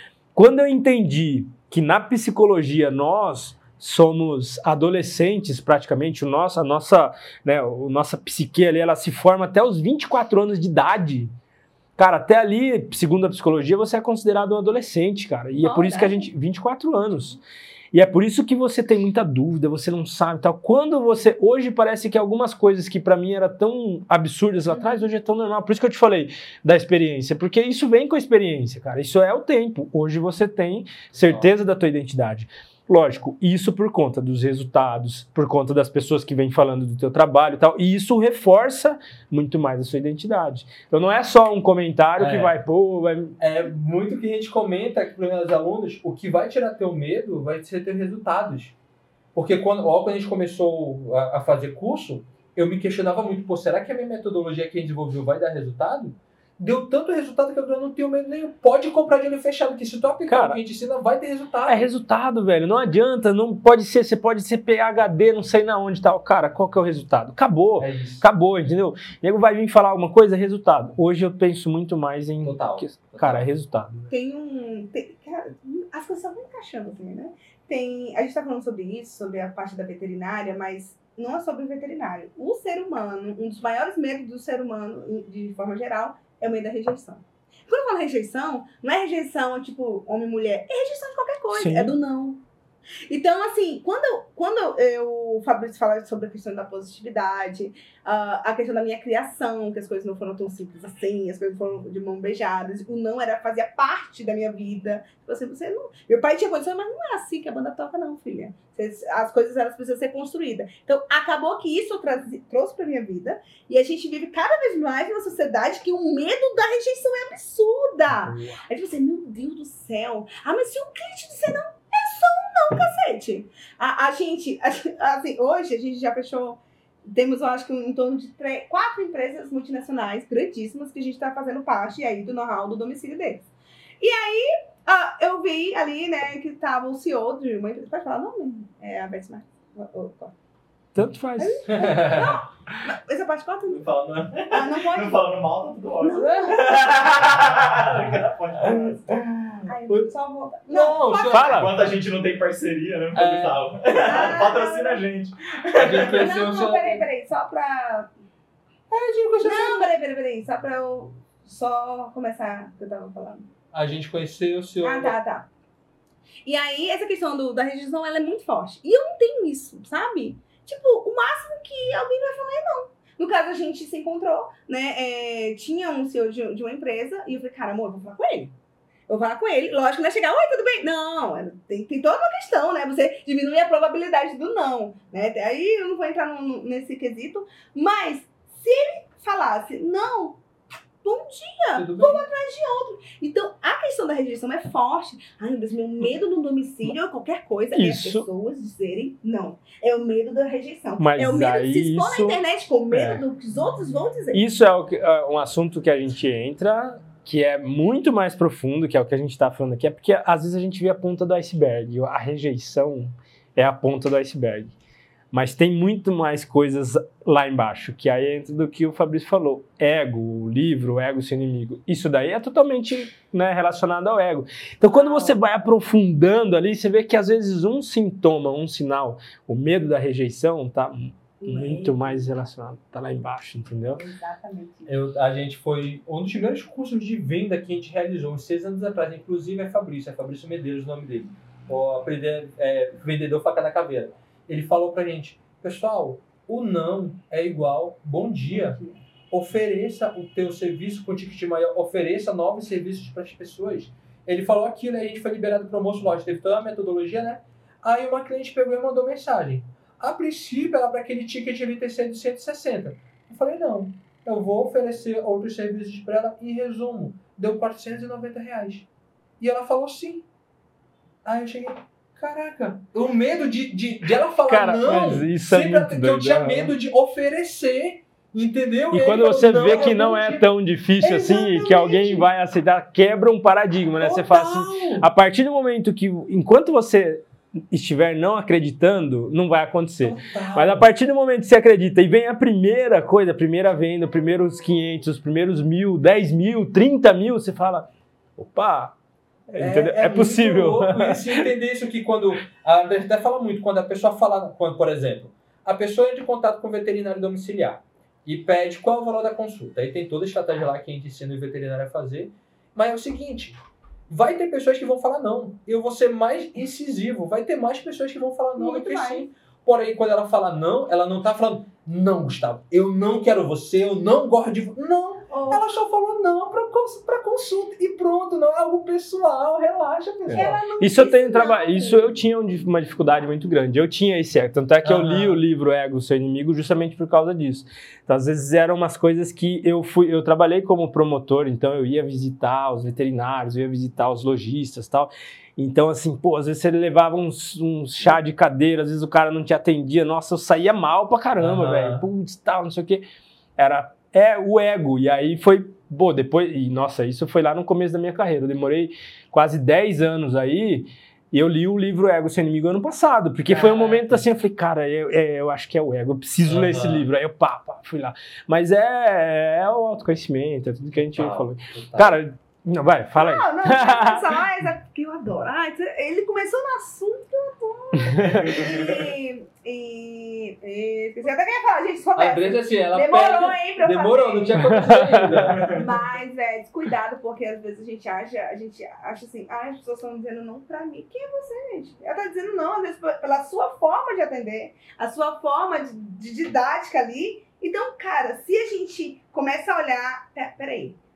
Quando eu entendi que na psicologia nós somos adolescentes praticamente, o nosso, a nossa, né, o nossa psique ali, ela se forma até os 24 anos de idade. Cara, até ali, segundo a psicologia, você é considerado um adolescente, cara. E é por isso que a gente. 24 anos. E é por isso que você tem muita dúvida, você não sabe tal. Quando você. Hoje parece que algumas coisas que pra mim eram tão absurdas lá atrás, hoje é tão normal. Por isso que eu te falei da experiência. Porque isso vem com a experiência, cara. Isso é o tempo. Hoje você tem certeza da tua identidade. Lógico, isso por conta dos resultados, por conta das pessoas que vêm falando do teu trabalho e tal, e isso reforça muito mais a sua identidade. Então não é só um comentário que É. vai, pô, vai... É muito que a gente comenta aqui para os alunos, o que vai tirar teu medo vai ser teus resultados. Porque quando, logo quando a gente começou a, a fazer curso, eu me questionava muito, pô, será que a minha metodologia que a gente desenvolveu vai dar resultado? Deu tanto resultado que eu não tenho medo nenhum. Pode comprar de olho fechado, que se tu aplicar Cara, o que a gente ensina, vai ter resultado. É resultado, velho. Não adianta, não pode ser, você pode ser PHD, não sei na onde tal. Cara, qual que é o resultado? Acabou. É isso. Acabou, entendeu? O nego vai vir falar alguma coisa, resultado. Hoje eu penso muito mais em. Total. que- Cara, é resultado. Tem um. tem- cara, as coisas estão encaixando assim, né? Tem, a gente tá falando sobre isso, sobre a parte da veterinária, mas não é sobre o veterinário. O ser humano, um dos maiores medos do ser humano, de forma geral, é o medo da rejeição. Quando eu falo rejeição, não é rejeição tipo homem e mulher, é rejeição de qualquer coisa, Sim. é do não. Então, assim, quando, quando eu, o Fabrício fala sobre a questão da positividade, ah, a questão da minha criação, que as coisas não foram tão simples assim, as coisas foram de mão beijadas, o não era fazia parte da minha vida. Tipo assim, você não. Meu pai tinha condição, mas não é assim que a banda toca, não, filha. As coisas elas precisam ser construídas. Então, acabou que isso eu trazi- trouxe pra minha vida, e a gente vive cada vez mais numa sociedade que o medo da rejeição é absurda. Aí tipo assim, meu Deus do céu. Ah, mas se o cliente disser não, é não, cacete. A, a gente, a- assim, hoje a gente já fechou. Temos, eu acho que em torno de três, quatro empresas multinacionais grandíssimas que a gente está fazendo parte aí do know-how do domicílio deles. E aí, ah, eu vi ali, né, que tava o CEO de uma empresa. Pode falar o nome? É a Betsmart. Tanto faz. Essa parte corta? Não falando, Ah, não pode? não falando mal, tá tudo ótimo. Ai, só volta. Não, pode só- Fala. Enquanto a gente não tem parceria, né? É. Ah. Patrocina a gente. A gente Não, o não, seu. peraí, peraí, só pra. A gente conheceu o seu- Não, peraí, peraí, peraí, só pra eu só começar o que eu tava falando. A gente conheceu o seu. Ah, tá, tá. E aí, essa questão do, da rejeição, ela é muito forte. E eu não tenho isso, sabe? Tipo, o máximo que alguém vai falar é não. No caso, a gente se encontrou, né? é, tinha um CEO de, de uma empresa, e eu falei, cara, amor, eu vou falar com ele. Eu vou falar com ele. Lógico não é chegar, oi, tudo bem? Não, é- tem, tem toda uma questão, né? Você diminui a probabilidade do não, né? Aí eu não vou entrar no- nesse quesito. Mas, se ele falasse, não, bom dia, Tudo bem? então, a questão da rejeição é forte. Ai, meu Deus, meu medo no domicílio ou qualquer coisa é as Isso- pessoas dizerem não. É o medo da rejeição. Mas é o medo de se expor isso- na internet com medo é. do que os outros vão dizer. Isso é que- é um assunto que a gente entra, que é muito mais profundo, que é o que a gente está falando aqui, é porque às vezes a gente vê a ponta do iceberg. A rejeição é a ponta do iceberg. Mas tem muito mais coisas lá embaixo, que aí entra do que o Fabrício falou. Ego, o livro, ego seu inimigo. Isso daí é totalmente né, relacionado ao ego. Então, quando você vai aprofundando ali, você vê que às vezes um sintoma, um sinal, o medo da rejeição, tá muito mais relacionado, tá lá embaixo, entendeu? Exatamente. Eu, a gente foi um dos primeiros cursos de venda que a gente realizou, uns seis anos atrás. Inclusive é Fabrício, é Fabrício Medeiros o nome dele. O aprender, é, vendedor faca da caveira. Ele falou pra gente, pessoal, o não é igual bom dia. Ofereça o teu serviço com ticket maior, ofereça novos serviços para as pessoas. Ele falou aquilo, aí a gente foi liberado para o almoço, lógico, teve toda a metodologia, né? Aí uma cliente pegou e mandou mensagem. A princípio, era para aquele ticket ali ter sido 160. Eu falei, não, eu vou oferecer outros serviços para ela. Em resumo, deu 490 reais. E ela falou sim. Aí eu cheguei, caraca, o medo de, de, de ela falar Cara, não, isso é sempre muito que eu tinha né? medo de oferecer, entendeu? E quando você vê que não é tão difícil assim e que Exatamente. alguém vai aceitar, quebra um paradigma, né? Você fala assim, Total. a partir do momento que, enquanto você estiver não acreditando, não vai acontecer. Total. Mas a partir do momento que você acredita e vem a primeira coisa, a primeira venda, os primeiros 500, os primeiros mil, 10 mil, 30 mil, você fala, opa, entendeu? é, muito possível. louco isso, entender isso que quando. A gente até fala muito, quando a pessoa fala, quando, por exemplo, a pessoa entra em contato com o veterinário domiciliar e pede qual é o valor da consulta. Aí tem toda a estratégia lá que a gente ensina o veterinário a fazer. Mas é o seguinte. Vai ter pessoas que vão falar não. Eu vou ser mais incisivo. Vai ter mais pessoas que vão falar não do Muito que mais. sim. Porém, quando ela fala não, ela não tá falando, não, Gustavo, eu não quero você, eu não gosto de você. Não, Ou- ela só falou não pra, cons- pra consulta e pronto, não é algo pessoal, relaxa, pessoal. Ela não Isso eu tenho trabalho. Isso eu tinha um uma dificuldade muito grande. Eu tinha esse ego. Tanto é que eu li o livro Ego, seu inimigo, justamente por causa disso. Então, às vezes eram umas coisas que eu fui. Eu trabalhei como promotor, então eu ia visitar os veterinários, eu ia visitar os lojistas tal. Então, assim, pô, às vezes você levava uns, uns chá de cadeira, às vezes o cara não te atendia. Nossa, eu saía mal pra caramba, Aham. velho. Putz, tal, não sei o quê. Era é o ego. E aí foi, pô, depois. E nossa, isso foi lá no começo da minha carreira. Eu demorei quase 10 anos aí. E eu li o livro Ego Seu Inimigo ano passado, porque foi um momento assim, eu falei, cara, eu, é, eu acho que é o ego, eu preciso ler esse livro. Aí eu, pá, pá, fui lá. Mas é, é o autoconhecimento, é tudo que a gente falou. total. Cara, não, vai, fala aí. Não, não, só essa porque eu adoro. Ah, ele começou no assunto que eu adoro. e, e, e, você até quer falar, gente, só A Andressa, assim, ela Demorou, pega... hein, pra eu Demorou, fazer. não tinha acontecido ainda. Mas é descuidado, porque às vezes a gente acha, a gente acha assim, ah, as pessoas estão dizendo não pra mim. Quem é você, gente? Ela tá dizendo não, às vezes pe- pela sua forma de atender, a sua forma de, de didática ali. Então, cara, se a gente começa a olhar, pe- peraí,